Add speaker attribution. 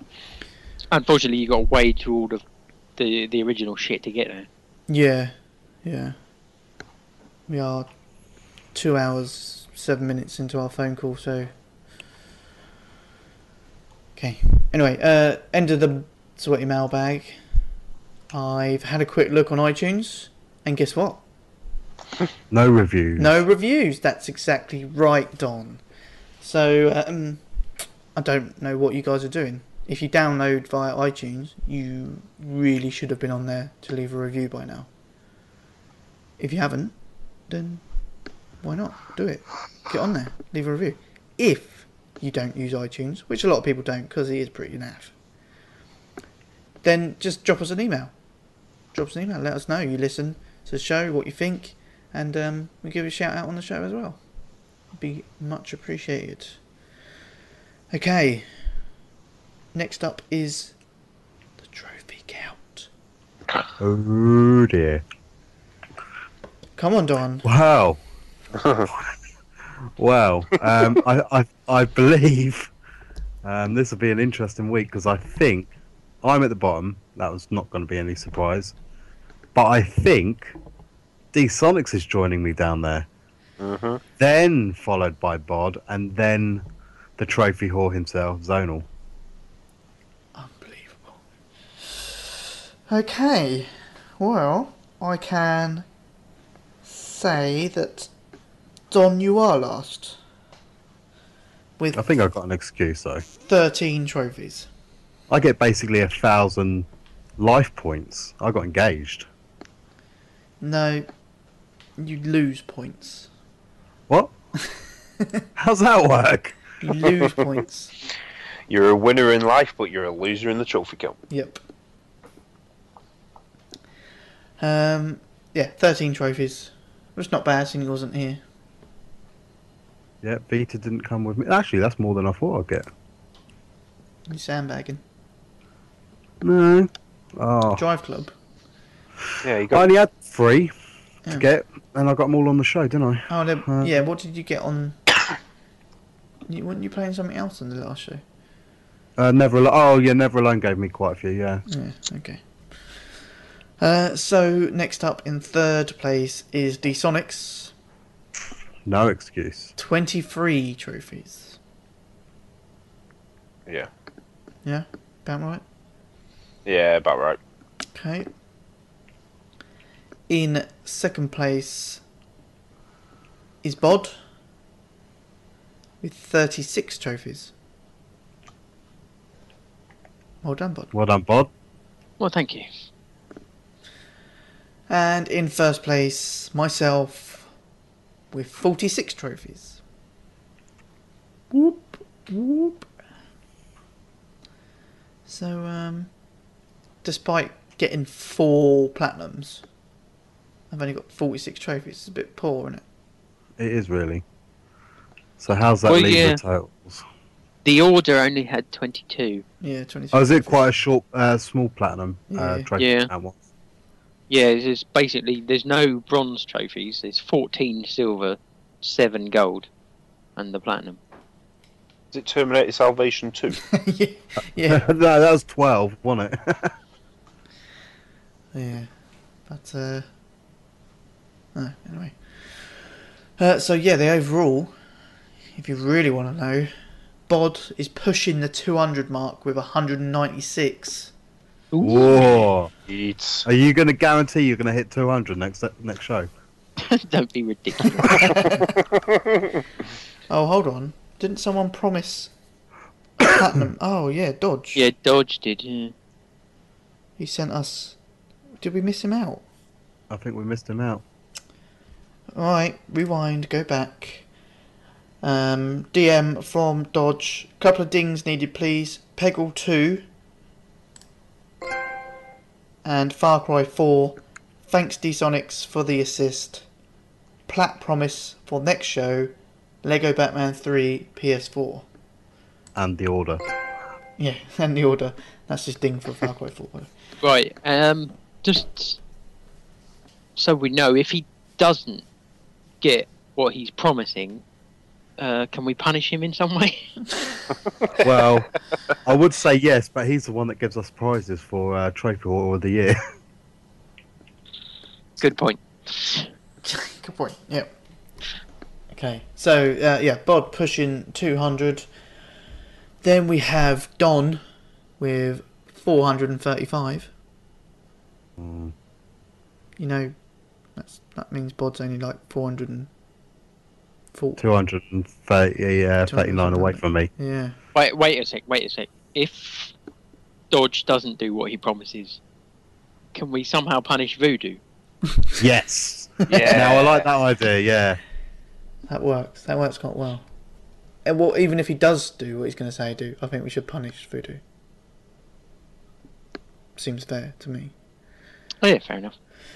Speaker 1: Unfortunately, you got to wade through all the, the, the original shit to get there.
Speaker 2: Yeah, yeah. We are two hours seven minutes into our phone call, so. Okay. Anyway, uh, end of the sweaty mailbag. I've had a quick look on iTunes, and guess what?
Speaker 3: No reviews.
Speaker 2: No reviews. That's exactly right, Don. So um, I don't know what you guys are doing. If you download via iTunes, you really should have been on there to leave a review by now. If you haven't, then why not do it? Get on there, leave a review. If you don't use iTunes, which a lot of people don't because it is pretty naff, then just drop us an email. Drop us an email. Let us know you listen to the show, what you think, and um, we give a shout out on the show as well. Be much appreciated. Okay. Next up is the trophy count.
Speaker 3: Oh dear.
Speaker 2: Come on, Don.
Speaker 3: Wow. wow. Um, I, I I believe Um, this will be an interesting week because I think I'm at the bottom. That was not going to be any surprise. But I think D Sonics is joining me down there.
Speaker 4: hmm
Speaker 3: Then followed by Bod, and then the trophy whore himself, Zonal.
Speaker 2: Unbelievable. Okay, well, I can say that Don, you are last with
Speaker 3: I think I've got an excuse though.
Speaker 2: 13 trophies.
Speaker 3: I get basically a thousand life points. I got engaged.
Speaker 2: No, you lose points.
Speaker 3: What? How's that work?
Speaker 2: You lose points.
Speaker 4: You're a winner in life, but you're a loser in the trophy count.
Speaker 2: Yep. Um, yeah, 13 trophies. It's not bad seeing he wasn't here.
Speaker 3: Yeah, Vita didn't come with me. Actually, that's more than I thought I'd get.
Speaker 2: You sandbagging.
Speaker 3: No. Oh.
Speaker 2: Driveclub.
Speaker 4: Yeah, you got...
Speaker 3: I only had three
Speaker 2: Yeah.
Speaker 3: To get, and I got them all on the show, didn't I?
Speaker 2: Oh, no,
Speaker 3: Uh,
Speaker 2: yeah, what did you get on. You, weren't you playing something else on the last show?
Speaker 3: Uh, Never Alone. Oh, yeah, Never Alone gave me quite a few, yeah.
Speaker 2: Yeah, okay. Uh, so, next up in third place is D Sonics.
Speaker 3: No excuse.
Speaker 2: 23 trophies.
Speaker 4: yeah,
Speaker 2: Yeah? About right?
Speaker 4: yeah, about right.
Speaker 2: Okay. In second place is Bod with 36 trophies. Well done, Bod.
Speaker 3: Well done, Bod.
Speaker 1: Well, thank you.
Speaker 2: And in first place, myself with 46 trophies. Whoop, whoop. So, um, despite getting four platinums, I've only got 46 trophies. It's a bit poor, isn't it?
Speaker 3: It is really. So how's that
Speaker 1: Well,
Speaker 3: leave
Speaker 1: yeah.
Speaker 3: the totals?
Speaker 1: The order only had 22.
Speaker 2: Yeah, 26.
Speaker 3: Oh, is it quite a short, uh, small platinum uh,
Speaker 2: Yeah.
Speaker 3: trophy?
Speaker 1: Yeah.
Speaker 3: that?
Speaker 1: Yeah, it's basically there's no bronze trophies. There's 14 silver, seven gold, and the platinum.
Speaker 4: Is it Terminator Salvation 2?
Speaker 2: yeah, yeah,
Speaker 3: no, that was 12, wasn't it?
Speaker 2: yeah. But, uh, no, anyway. Uh, so, yeah, the overall, if you really want to know, Bod is pushing the 200 mark with 196.
Speaker 3: Whoa.
Speaker 4: It's
Speaker 3: Are you going to guarantee you're going to hit 200 next next show?
Speaker 1: Don't be ridiculous.
Speaker 2: Oh, hold on. Didn't someone promise platinum? oh, yeah, Dodge.
Speaker 1: yeah, Dodge did. Yeah.
Speaker 2: He sent us. Did we miss him out?
Speaker 3: I think we missed him out.
Speaker 2: Alright, rewind, go back. Um, DM from Dodge. Couple of dings needed, please. Peggle 2. And Far Cry 4. Thanks, D-Sonics, for the assist. Plat promise for next show. Lego Batman 3 PS4.
Speaker 3: And the order.
Speaker 2: Yeah, and the order. That's his ding for Far Cry 4. by the way.
Speaker 1: Right. Um. Just so we know, if he doesn't get what he's promising, uh, can we punish him in some way?
Speaker 3: Well, I would say yes, but he's the one that gives us prizes for uh, Trophy Order of the Year.
Speaker 1: Good point.
Speaker 2: Good point. Yep. Okay. So uh, yeah, Bod pushing two hundred. Then we have Don with four hundred and thirty-five.
Speaker 3: Mm.
Speaker 2: You know, that's that means Bod's only like four hundred and forty.
Speaker 3: 230, uh, 39 away from me.
Speaker 2: Yeah.
Speaker 1: Wait. Wait a sec. Wait a sec. If Dodge doesn't do what he promises, can we somehow punish Voodoo?
Speaker 3: Yes.
Speaker 4: yeah.
Speaker 3: Now I like that idea. Yeah.
Speaker 2: That works. That works quite well. And well, even if he does do what he's going to say do, I think we should punish Voodoo. Seems fair to me.
Speaker 1: Oh yeah, fair enough.